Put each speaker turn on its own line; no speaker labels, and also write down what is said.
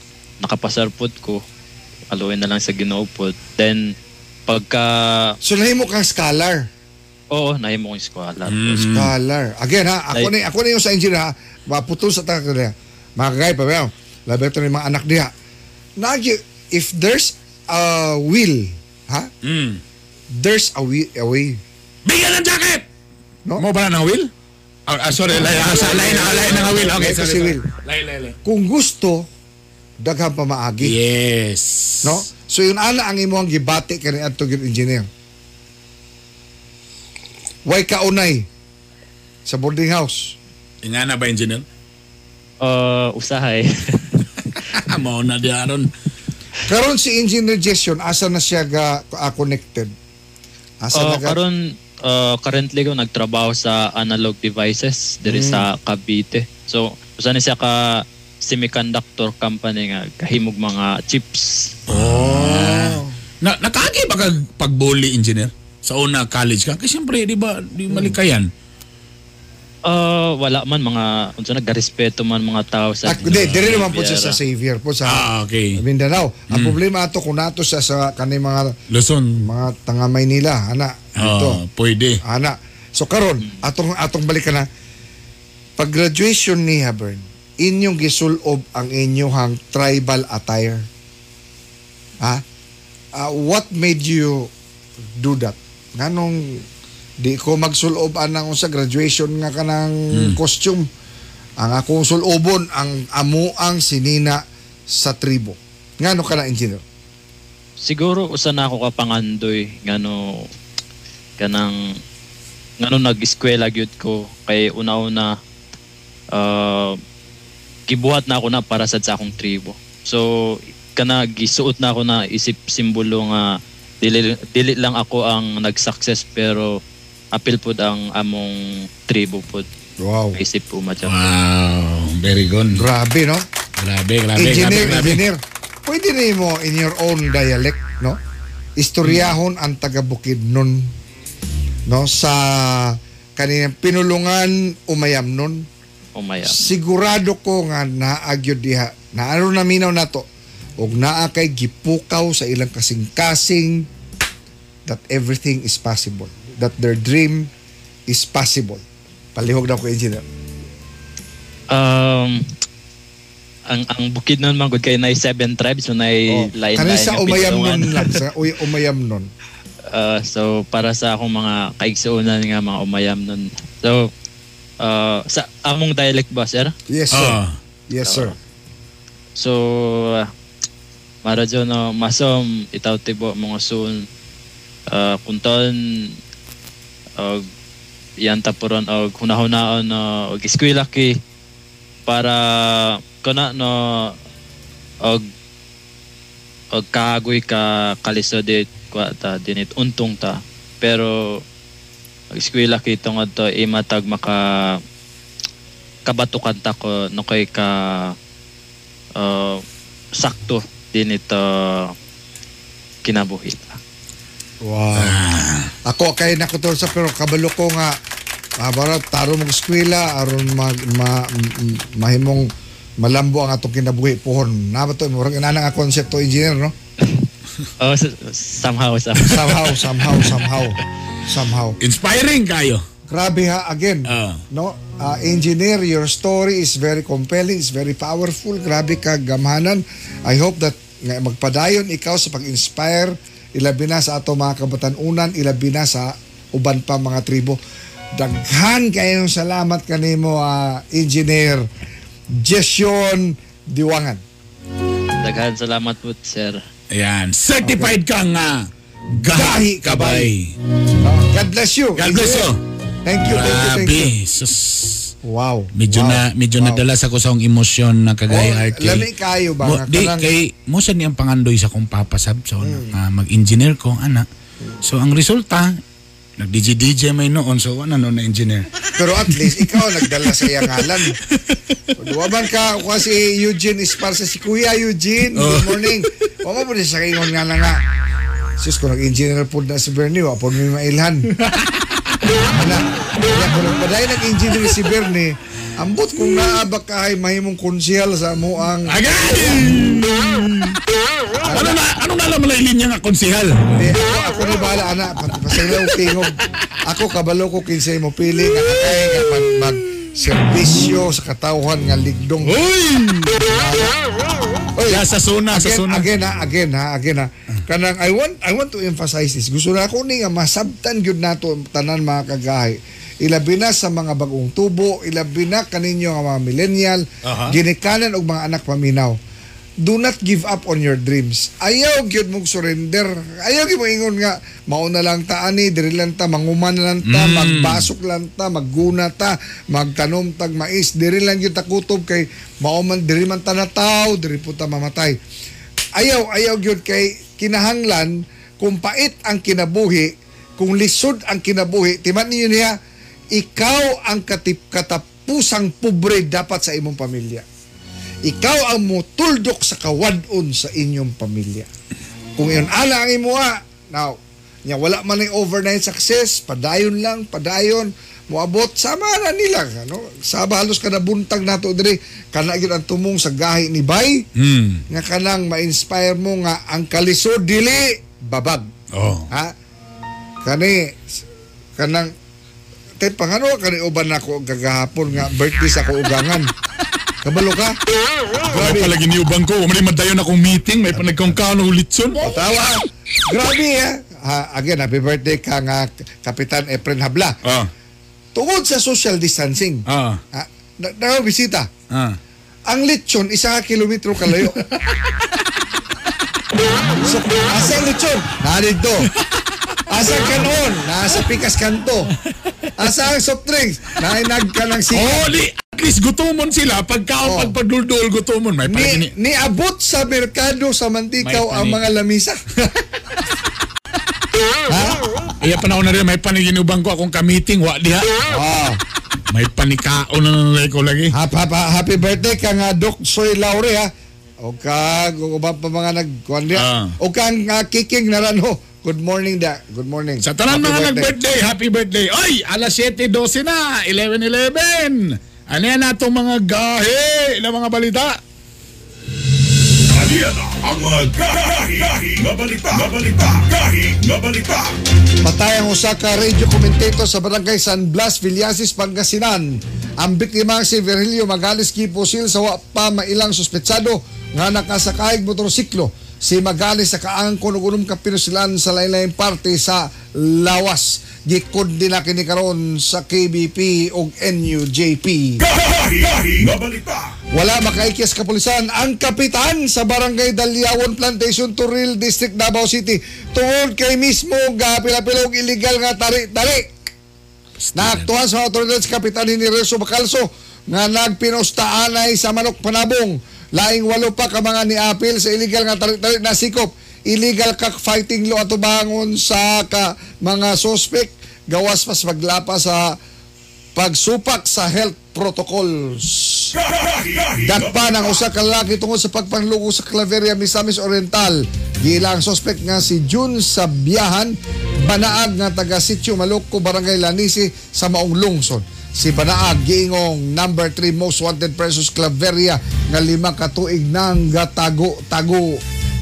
nakapasar pod ko aluin na lang sa Ginoo pod then pagka
So nahimo kang scholar.
Oo nahimo kong eskwela
Mm.
Scholar. Again ha, ako ni ako ni yung sa engineer ha. Maputol sa tanga niya. Mga kagay pa ba? Labi ito ni mga anak diha. Nagi if there's a will, ha?
Mm.
There's a way, a way.
Bigyan ng jacket!
No?
Mo ba na ng will? Ah, ah, sorry, lay, ah, sa, lay na, lay na will. Okay, sorry,
will.
Lay, lay, lay.
Kung gusto, daghan pa maagi.
Yes.
No? So yun ana ang imong gibati kani adto gyud engineer. Way kaunay sa boarding house.
Nga na ba, engineer?
uh, usahay
Mao na di aron.
Karon si Engineer Jason, asa na siya ga, ah, connected? Asa
Uh,
na
karon uh, currently ko nagtrabaho sa analog devices diri
Mm.
sa Cavite. So usa ni siya ka semiconductor company nga kahimog mga chips.
Oh.
Na, nakagi ba kag pagbully engineer? Sa una college ka? Kasi siyempre, di ba, di malikayan.
Uh, wala man mga unsa nagrespeto man mga tao sa
Ah, Hindi, dire naman po siya sa.
Xavier
po sa
Ah, okay.
Mindanao. Ang problema ato kung nato siya sa kanay mga
Luzon.
mga tanga Maynila, ana. Dito.
Oh, pwede.
Ana. So karon atong atong balikan na pag graduation ni Habern, inyong gisulob ang inyong tribal attire. Ha? Ah, what made you do that? Nganong di ko magsulob anang sa graduation nga kanang costume. Ang akong sulobon ang amo ang sinina sa tribo. Ngano ka na engineer?
Siguro usa na ako kapangandoy ngano kanang ngano nag-eskwela gyud ko kay una-una uh, gibuhat na ako na para sa akong tribo. So kana gisuot na ako na isip simbolo nga dili, dili lang ako ang nag-success pero apil pud ang among tribo pud.
Wow.
Isip po matya.
Wow, very good.
Grabe, no?
Grabe, grabe,
engineer,
grabe, grabe.
engineer. Pwede na mo in your own dialect, no? Istoryahon ang taga Bukidnon, no? Sa kaniyang pinulungan umayam nun.
Umaya.
Sigurado ko nga naagyod diha. Naaro na minaw nato. Og naa kay gipukaw sa ilang kasing-kasing that everything is possible. That their dream is possible. Palihog na ko, engineer.
Um, ang ang bukid nun man gud kay nay seven tribes so nay
Oh,
lain
Kanay sa umayam nun lang. Sa uy, umayam nun.
Uh, so para sa akong mga kaigsuonan nga mga umayam nun. So uh, sa among dialect ba sir?
Yes, sir.
Ah,
Yes, sir.
So uh, maradyo no masom itaw tibo mga soon uh, kunton og yan tapuron og hunahunahon no og eskwela ki para kana no og og kagoy ka kalisod kwa ta dinit untong ta. Pero ang eskwela ki tungod to imatag maka kabatukan ta ko no kay ka uh, sakto dinit uh, kinabuhi
Wow. Ako kay nakutol sa pero kabalo ko nga ah, bara taro mag eskwela aron mag ma, mahimong malambo ang atong kinabuhi pohon. Na ba to murag inana nga konsepto engineer no?
Oh, somehow somehow.
Somehow, somehow, somehow. Somehow.
inspiring kayo.
Grabe ha again.
Ah.
No? Ah, engineer, your story is very compelling, is very powerful. Grabe ka gamhanan. I hope that magpadayon ikaw sa pag-inspire ilabi na sa ato mga kabatanunan, ilabi na sa uban pa mga tribo. Daghan kayong salamat kanimo ah, engineer Jason Diwangan.
Daghan salamat po sir.
Ayan, certified ka nga.
Gahi
Gahi kabay.
Ah, God bless you.
God bless you.
Thank you, thank you, thank you.
Grabe.
Wow.
Medyo
wow.
na medyo
Wow.
nadala sa kusang emosyon na kagaya
Oh,
kay.
lami kayo ba?
Mo, di kay mo sa niyang pangandoy sa kong papasab so
Hmm.
ah, mag-engineer ko ana. So ang resulta nag DJ DJ may noon so ano no na engineer.
Pero at least ikaw nagdala sa iyang ngalan. Duwa man ka kasi Eugene is para sa si Kuya Eugene. Good morning. O mo po sa kaingon nga na nga. Sus ko nag-engineer po na si Bernie, wa po may mailhan. Ana, kaya kung nagpaday nag-engineer si Bernie, ambot kung naabak kahay mahimong konsyal sa mo ang
Agay! ano na ano na lang malaylin niya nga konsehal?
Di, ako, ako ni bahala, ana. Pat- Pasaylaw tingog. Ako, kabalo ko kinsay mo pili nga kakay nga mag, serbisyo sa katawhan nga ligdong.
Uy!
Oy,
Ya sa suna, sa
again,
suna.
again ha, again ha, again ha. Kanang I want I want to emphasize this. Gusto na ako ni nga masabtan gyud nato tanan mga kagahay. Ilabi na sa mga bagong tubo, ilabi na kaninyo nga mga millennial,
Aha.
ginikanan og mga anak paminaw. Do not give up on your dreams. Ayaw gyud mong surrender. Ayaw gyud mo ingon nga mauna lang ta ani, diri lang ta manguman lang ta,
Mm.
magbasok lang ta, magguna ta, magtanom tag mais, diri lang gyud ta kutob kay mauman diri man ta nataw, diri po ta mamatay. ayaw ayaw gyud kay kinahanglan kung pait ang kinabuhi kung lisod ang kinabuhi timan niyo niya ikaw ang katip katapusang pobre dapat sa imong pamilya ikaw ang mutuldok sa kawadon sa inyong pamilya. Kung iyon ala ang imuha now nya wala man ang overnight success padayon lang padayon moabot sama na nila ano? Sa halos kada buntag nato diri kana gyud ang tumong sa gahi ni Bay.
Hmm.
nga kanang ma-inspire mo nga ang kalisod dili babag.
Oh.
ha? Kani kanang tay pangano kani uban nako gagahapon nga birthday sa ko ugangan kabalo ka
Grabe pala giniubang ko. Umali madayon akong meeting. May panagkongkaon ng ulitson.
tawa grabe ha. ha again happy birthday ka nga kapitan Efren Habla
Ah.
tungod sa social distancing
Ah.
ha, na, na bisita
Ah.
ang lechon isa ka kilometro kalayo so, asa ang lechon? Narito. Asa ang kanon? Nasa pikas kanto. Asa ang soft drinks? Nainag ka ng sika.
Oh, li, at least gutomon sila. Pagkaon,
Oh.
pagpadul-dul, gutomon. May
Ni,
gini.
niabot sa merkado sa Mantikaw ang mga lamisa. ha?
Iya panahon na rin, may paniginubang ko akong ka-meeting. Wa diha.
Oh.
May panikaon na nanay ko lagi.
Happy, happy, happy birthday ka nga Doc Soy Laure ha. O kag o pa mga nagkuan diha.
Ah.
O kang uh, kiking na ran ho. Good morning da. Good morning.
Sa tanan
Happy
mga
birthday.
nag-birthday, happy birthday. Oy, alas 7.12 na, 11.11. Ano yan na itong mga gahe na mga balita?
Aliyan na ang mga gahi, gahi, nga balita, nga balita, gahi, nga balita.
Patay ang usa ka radio commentator sa barangay San Blas, Villasis, Pangasinan. Ang biktima si Virgilio Magalis Kipusil sa wa pa mailang suspetsado nga nakasakay motorsiklo. Si Magalis sa kaangkon ug unom ka pinusilan sa lain-lain parte sa Lawas. Gikod na kini karon sa KBP ug NUJP. Wala makaikis kapulisan ang kapitan sa barangay Dalyawon Plantation Turil District Davao City tungod kay mismo gapila-pila illegal nga tari-tari. Naaktuhan sa otoridad sa kapitan ni Rezo Bacalso nga nagpinustaanay sa manok panabong. Laing walo pa ka mga niapil sa illegal nga tari-tari na sikop. Illegal cockfighting law ato bangon sa ka mga suspect gawas pas paglapa sa pagsupak sa health protocols.
Gahi, gahi, nga
Dakpa ng usa ka lalaki tungod sa pagpanglugo sa Claveria, Misamis Oriental. Gila ang suspect nga si June Sabiahan, banaag nga taga Sitio Maluco, Barangay Lanisi sa Maong Lungsod. Si Banaag, giingong number 3 most wanted persons Claveria nga lima ka tuig nang gatago-tago.